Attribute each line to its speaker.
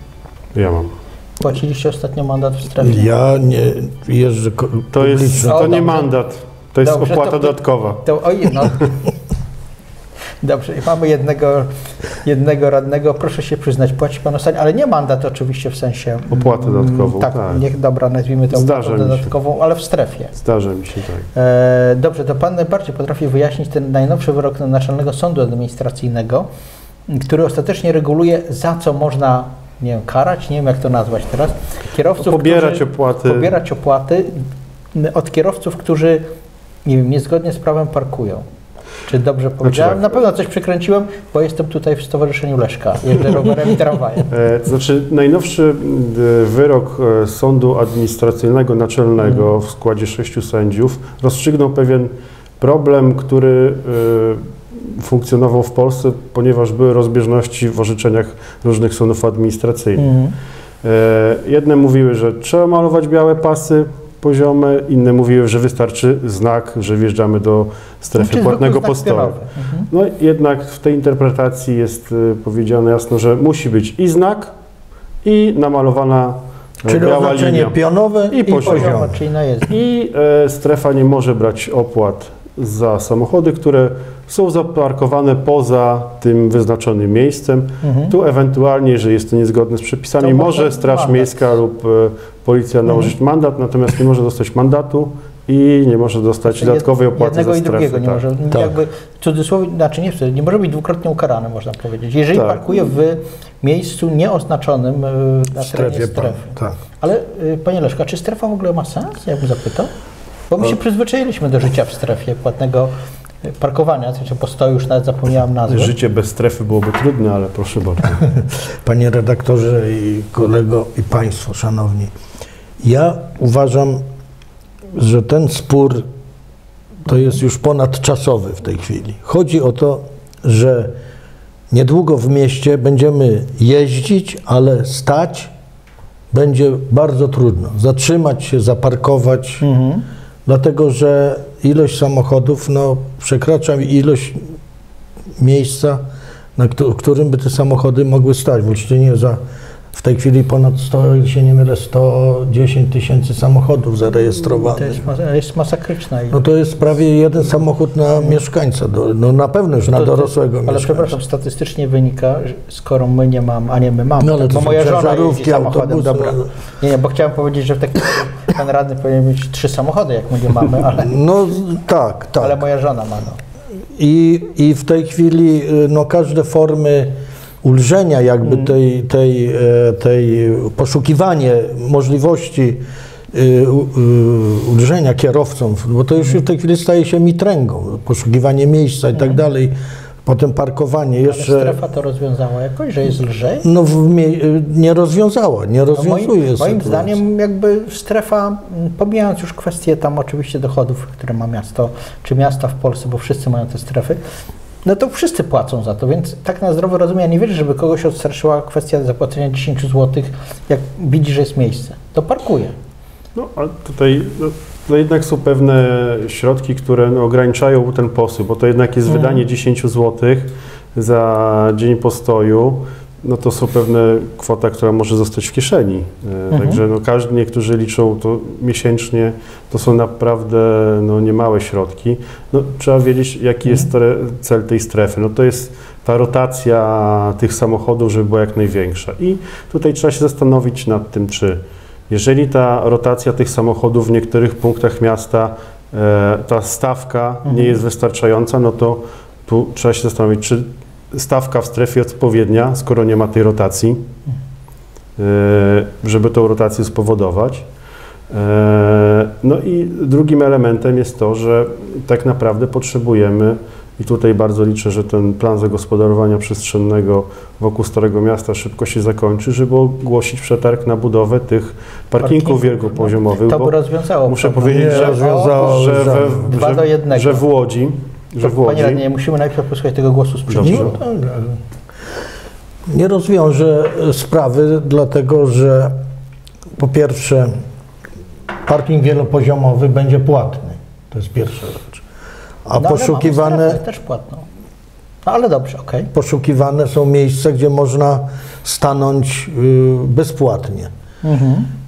Speaker 1: Ja mam.
Speaker 2: Płaciliście ostatnio mandat w strefie?
Speaker 3: Ja nie jeżdżę
Speaker 1: To jest,
Speaker 3: publicznie.
Speaker 1: to nie mandat, to jest
Speaker 2: Dobrze,
Speaker 1: opłata
Speaker 2: to-
Speaker 1: dodatkowa.
Speaker 2: To oj, no. Dobrze, i mamy jednego, jednego radnego. Proszę się przyznać, płaci pan ostatnio, ale nie mandat oczywiście w sensie.
Speaker 1: Opłatę
Speaker 2: mm,
Speaker 1: dodatkową,
Speaker 2: Tak,
Speaker 1: tak.
Speaker 2: niech dobra, nazwijmy to
Speaker 1: Zdarza się.
Speaker 2: dodatkową, ale w strefie.
Speaker 1: Zdarza mi się tak.
Speaker 2: E, dobrze, to pan najbardziej potrafi wyjaśnić ten najnowszy wyrok Naczelnego Sądu Administracyjnego, który ostatecznie reguluje, za co można, nie wiem, karać, nie wiem jak to nazwać teraz, kierowców,
Speaker 1: Pobierać
Speaker 2: którzy,
Speaker 1: opłaty.
Speaker 2: pobierać opłaty od kierowców, którzy nie wiem, niezgodnie z prawem parkują. Czy dobrze powiedziałem?
Speaker 1: tak.
Speaker 2: Na pewno coś przekręciłem, bo jestem tutaj w Stowarzyszeniu Leszka. Jeżdżę rowerem i tramwajem.
Speaker 1: E, To znaczy, najnowszy wyrok e, Sądu Administracyjnego Naczelnego w składzie sześciu sędziów rozstrzygnął pewien problem, który e, funkcjonował w Polsce, ponieważ były rozbieżności w orzeczeniach różnych sądów administracyjnych. E, Jedne mówiły, że trzeba malować białe pasy poziome, inne mówiły, że wystarczy znak, że wjeżdżamy do strefy
Speaker 2: Czyli
Speaker 1: płatnego postoju.
Speaker 2: Mhm.
Speaker 1: No jednak w tej interpretacji jest y, powiedziane jasno, że musi być i znak, i namalowana e,
Speaker 3: Czyli
Speaker 1: biała
Speaker 3: oznaczenie
Speaker 1: linia.
Speaker 3: pionowe
Speaker 1: I
Speaker 3: i.
Speaker 2: Czyli na jezdni.
Speaker 1: I e, strefa nie może brać opłat za samochody, które są zaparkowane poza tym wyznaczonym miejscem.
Speaker 2: Mhm.
Speaker 1: Tu ewentualnie, jeżeli jest to niezgodne z przepisami,
Speaker 2: To
Speaker 1: może Straż. Miejska lub e, Policja nałożyć mandat, natomiast nie może dostać mandatu i nie może dostać dodatkowej opłaty
Speaker 2: Jednego
Speaker 1: za
Speaker 2: i
Speaker 1: strefę.
Speaker 2: drugiego nie
Speaker 1: tak.
Speaker 2: może.
Speaker 3: Tak.
Speaker 2: Jakby cudzysłowie, znaczy nie wtedy, nie może być dwukrotnie ukarany, można powiedzieć. Jeżeli
Speaker 1: Tak.
Speaker 2: parkuje w miejscu nieoznaczonym e, na
Speaker 3: strefie pan.
Speaker 2: strefy.
Speaker 3: Tak.
Speaker 2: Ale e, panie Leszka, czy strefa w ogóle ma sens? Ja bym zapytał. Bo my się przyzwyczailiśmy do życia w strefie płatnego parkowania, znaczy postoju już nawet zapomniałam nazwy.
Speaker 1: Życie bez strefy byłoby trudne, ale proszę bardzo.
Speaker 3: Panie redaktorze i kolego i Państwo szanowni, ja uważam, że ten spór to jest już ponadczasowy w tej chwili. Chodzi o to, że niedługo w mieście będziemy jeździć, ale stać będzie bardzo trudno. Zatrzymać się, zaparkować,
Speaker 2: Mhm.
Speaker 3: dlatego że ilość samochodów no, przekracza ilość miejsca, na którym by te samochody mogły stać. W Olsztynie za w tej chwili ponad 100, jeśli się nie mylę, 110 tysięcy samochodów
Speaker 2: To
Speaker 3: zarejestrowanych.
Speaker 2: jest, mas- jest masakryczna.
Speaker 3: No to jest prawie jeden samochód na mieszkańca, do, no na pewno już na
Speaker 2: To- to-
Speaker 3: dorosłego
Speaker 2: Ale
Speaker 3: mieszkańca.
Speaker 2: przepraszam, statystycznie wynika, że skoro my nie mamy, a nie my mamy,
Speaker 3: No, ale to
Speaker 2: moja żona jeździ samochodem,
Speaker 3: autobusy,
Speaker 2: dobra.
Speaker 3: no.
Speaker 2: Nie, nie, bo chciałem powiedzieć, że w takim pan radny powinien mieć trzy samochody, jak my nie mamy, ale,
Speaker 3: No tak, tak.
Speaker 2: ale moja żona ma. No.
Speaker 3: I, I w tej chwili y, no, każde formy ulżenia jakby
Speaker 2: Mm.
Speaker 3: tej, tej, e, tej poszukiwanie możliwości u- y, ulżenia kierowcom, bo to już
Speaker 2: Mm.
Speaker 3: w tej chwili staje się mitręgą, poszukiwanie miejsca i tak dalej, potem parkowanie
Speaker 2: Ale
Speaker 3: jeszcze,
Speaker 2: strefa to rozwiązała jakoś, że jest lżej?
Speaker 3: no nie rozwiązała, nie
Speaker 2: No
Speaker 3: rozwiązuje
Speaker 2: moim, moim
Speaker 3: sytuacji.
Speaker 2: zdaniem jakby strefa, pomijając już kwestie tam oczywiście dochodów, które ma miasto, czy miasta w Polsce, bo wszyscy mają te strefy, no to wszyscy płacą za to, więc tak na zdrowy rozum ja nie wierzę, żeby kogoś odstraszyła kwestia zapłacenia 10 zł, jak widzi, że jest miejsce. To parkuje.
Speaker 1: No, a tutaj no, no jednak są pewne środki, które no, ograniczają ten posył, bo to jednak jest
Speaker 2: Mhm.
Speaker 1: wydanie 10 zł za dzień postoju. No to są pewne kwota, która może zostać w kieszeni. E,
Speaker 2: Mhm.
Speaker 1: Także no, każdy, niektórzy liczą to miesięcznie, to są naprawdę no, niemałe środki. No, trzeba wiedzieć, jaki jest tre- cel tej strefy. No to jest ta rotacja tych samochodów, żeby była jak największa. I tutaj trzeba się zastanowić nad tym, czy jeżeli ta rotacja tych samochodów w niektórych punktach miasta, e, ta stawka nie jest wystarczająca, no to tu trzeba się zastanowić, czy stawka w strefie odpowiednia, skoro nie ma tej rotacji, e, żeby tą rotację spowodować. E, No i drugim elementem jest to, że tak naprawdę potrzebujemy i tutaj bardzo liczę, że ten plan zagospodarowania przestrzennego wokół Starego Miasta szybko się zakończy, żeby ogłosić przetarg na budowę tych parkingów wielkopoziomowych.
Speaker 2: To by rozwiązało
Speaker 1: muszę
Speaker 2: problem.
Speaker 1: powiedzieć, że,
Speaker 3: rozwiązało
Speaker 1: że, we, że, że w Łodzi, że w
Speaker 2: Panie radny, nie musimy najpierw posłuchać tego głosu sprzeciwu.
Speaker 3: No, tak, nie rozwiąże sprawy, dlatego że po pierwsze parking wielopoziomowy będzie płatny. To jest pierwsza rzecz. A
Speaker 2: No,
Speaker 3: poszukiwane,
Speaker 2: też płatną. No ale dobrze, okej.
Speaker 3: Poszukiwane są miejsca, gdzie można stanąć y, bezpłatnie.
Speaker 2: Mhm.